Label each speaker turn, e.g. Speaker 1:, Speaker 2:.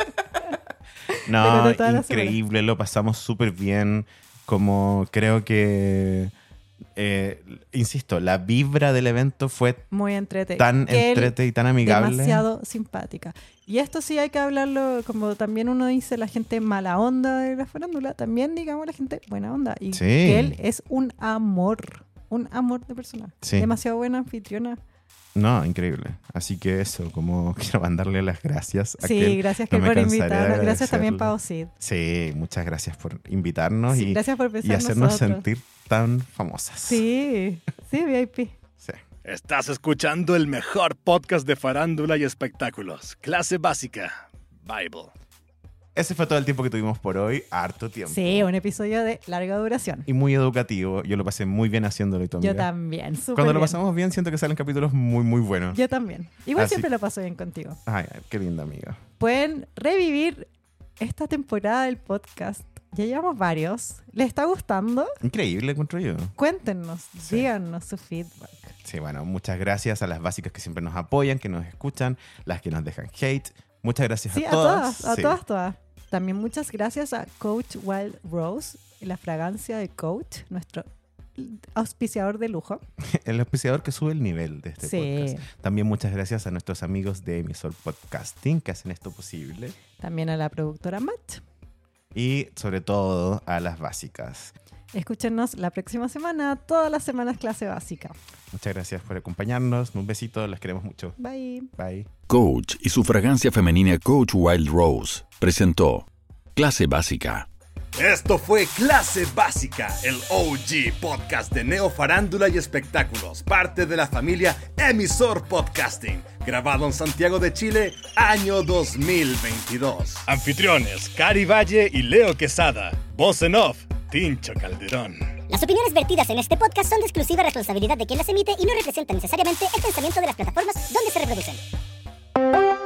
Speaker 1: Te
Speaker 2: No,
Speaker 1: conté toda la
Speaker 2: increíble, lo pasamos súper bien. Como creo que, eh, insisto, la vibra del evento fue
Speaker 1: muy entrete
Speaker 2: tan
Speaker 1: Eh, Que él-
Speaker 2: entrete y tan amigable.
Speaker 1: demasiado simpática y esto sí hay que hablarlo como también uno dice la gente mala onda de la farándula también digamos la gente buena onda y
Speaker 2: Sí.
Speaker 1: que él es un amor un amor de persona
Speaker 2: Sí.
Speaker 1: demasiado buena anfitriona
Speaker 2: No, increíble. Así que eso, como quiero mandarle las gracias a
Speaker 1: sí
Speaker 2: aquel.
Speaker 1: gracias
Speaker 2: no
Speaker 1: que
Speaker 2: me
Speaker 1: por
Speaker 2: cansaré de
Speaker 1: invitarnos gracias también
Speaker 2: agradecerle.
Speaker 1: Pao Cid
Speaker 2: Sí, muchas gracias por invitarnos
Speaker 1: Sí,
Speaker 2: y,
Speaker 1: gracias por
Speaker 2: y
Speaker 1: pensar en
Speaker 2: hacernos
Speaker 1: nosotros.
Speaker 2: sentir tan famosas.
Speaker 1: Sí, sí, VIP.
Speaker 2: Sí.
Speaker 3: Estás escuchando el mejor podcast de farándula y espectáculos. Clase básica. Bible.
Speaker 2: Ese fue todo el tiempo que tuvimos por hoy, harto tiempo.
Speaker 1: Sí, un episodio de larga duración.
Speaker 2: Y muy educativo. Yo lo pasé muy bien haciéndolo y tú,
Speaker 1: Yo
Speaker 2: amiga.
Speaker 1: también, súper
Speaker 2: Cuando lo
Speaker 1: bien.
Speaker 2: pasamos Ah, bien, siento que salen capítulos muy, muy buenos.
Speaker 1: Yo también. Igual
Speaker 2: Así-
Speaker 1: siempre lo paso bien contigo.
Speaker 2: Ay, qué linda amiga.
Speaker 1: Pueden revivir esta temporada del podcast. Ya llevamos varios. ¿Les está gustando?
Speaker 2: Increíble, encuentro yo.
Speaker 1: Cuéntenos, díganos su feedback.
Speaker 2: Sí, bueno, muchas gracias a las básicas que siempre nos apoyan, que nos escuchan, las que nos dejan hate. Muchas gracias
Speaker 1: Sí,
Speaker 2: a
Speaker 1: a
Speaker 2: todas.
Speaker 1: todas, a
Speaker 2: Sí.
Speaker 1: todas, todas. También muchas gracias a Coach Wild Rose, la fragancia de Coach, nuestro auspiciador de lujo.
Speaker 2: El auspiciador que sube el nivel de este
Speaker 1: Sí.
Speaker 2: podcast. También muchas gracias a nuestros amigos de Emisor Podcasting que hacen esto posible.
Speaker 1: También a la productora Matt.
Speaker 2: Y sobre todo a las básicas.
Speaker 1: Escúchenos la próxima semana, todas las semanas clase básica.
Speaker 2: Muchas gracias por acompañarnos. Un besito, los queremos mucho.
Speaker 1: Bye.
Speaker 2: Bye.
Speaker 4: Coach y su fragancia femenina Coach Wild Rose presentó Clase Básica.
Speaker 3: Esto fue Clase Básica, el OG podcast de Neo Farándula y Espectáculos, parte de la familia Emisor Podcasting, grabado en Santiago de Chile, año 2022. Anfitriones, Cari Valle y Leo Quesada. Voz en off, Tincho Calderón.
Speaker 5: Las opiniones vertidas en este podcast son de exclusiva responsabilidad de quien las emite y no representan necesariamente el pensamiento de las plataformas donde se reproducen.